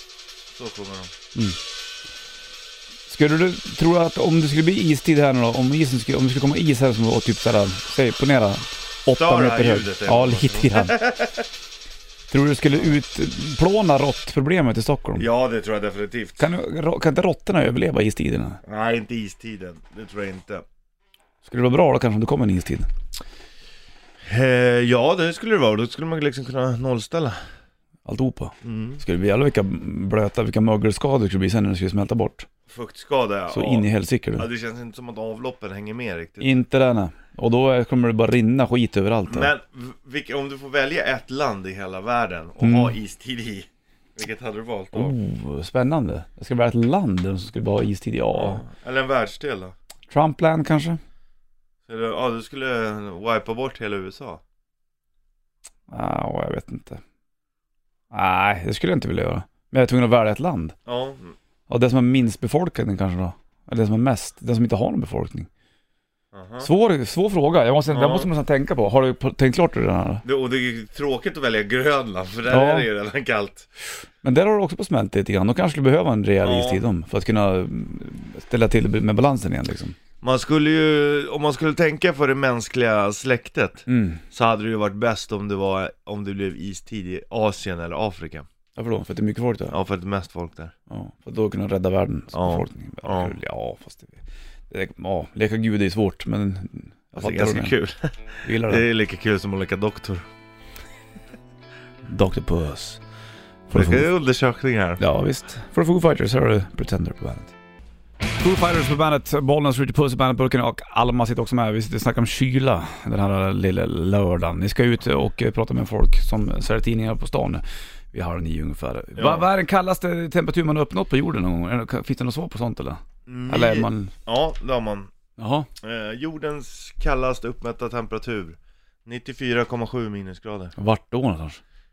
Så sjunger de. Skulle du, tror du att om det skulle bli istid här nu då, om isen skulle, om det skulle komma is här som var typ såhär, säg ponera Stör åtta det meter här hög. ljudet, är Ja, det något? lite grann. Tror du det skulle utplåna råttproblemet i Stockholm? Ja, det tror jag definitivt. Kan, du- kan inte råttorna överleva istiderna? Nej, inte istiden. Det tror jag inte. Skulle det vara bra då kanske om det kommer en istid? Eh, ja, det skulle det vara. Då skulle man liksom kunna nollställa. Alltihopa. Mm. Skulle vi jävlar vilka blöta, vilka mögelskador det skulle bli sen när det skulle smälta bort. Fuktskada, ja. Så in i helsike ja. du. Det känns inte som att avloppen hänger med riktigt. Inte det nej. Och då kommer det bara rinna skit överallt. där. Men v- vilka, om du får välja ett land i hela världen och Mm. ha istid i, vilket hade du valt då? Oh, spännande. Det ska vara ett land där de skulle bara ha istid. Ja. Eller en världsdel då? Trumpland kanske? Så du- Ja, du skulle wipa bort hela USA. Ja, jag vet inte. Nej, det skulle jag inte vilja göra. Men jag är tvungen att välja ett land. Ja, mm. Ja, det som är minst befolkning kanske då. Eller det som är mest, den som inte har någon befolkning. aha. Svår, svår fråga, jag måste, Ja. jag måste nästan tänka på. Har du på- tänkt klart det redan? eller? Det, och det är ju tråkigt att välja Grönland, för där Ja. är det ju redan kallt. Men där har du också på smält lite grann. De kanske skulle behöva en rejäl Ja. istid om för att kunna mm, ställa till med balansen igen liksom. Man skulle ju, om man skulle tänka för det mänskliga släktet, Mm. så hade det ju varit bäst om det var, om det blev istid i Asien eller Afrika. Varför då? För att det är mycket folk där? Ja, för att det är mest folk där. Ja, för att då kunna rädda världens Ja. befolkning. Ja. Ja. ja, fast det... det är- ja, leka gud är svårt, men... Jag Alltså, det är fattar vad du ganska menar. kul. Jag gillar Det det. är lika kul som att leka doktor. Dr. Puss. Får du Det är få- undersökningar. Ja, visst. För Foo Fighters, här har du Pretender på bandet. Foo Fighters på bandet, Bollnäs, Ritchie Puss i bandetburken och Alma sitter också med. Vi sitter och snackar om kyla den här lilla lördagen. Ni ska ut och eh, prata med folk som säljer tidningar på stan vid halv nio ungefär. Ja. Vad, vad är den kallaste temperatur man har uppnått på jorden någon gång? Är det- Finns det något svar på sånt eller? Mm. Eller är man... Ja, det har man. Jaha. Eh, jordens kallast uppmätta temperatur 94,7 minusgrader. Vart då någonstans?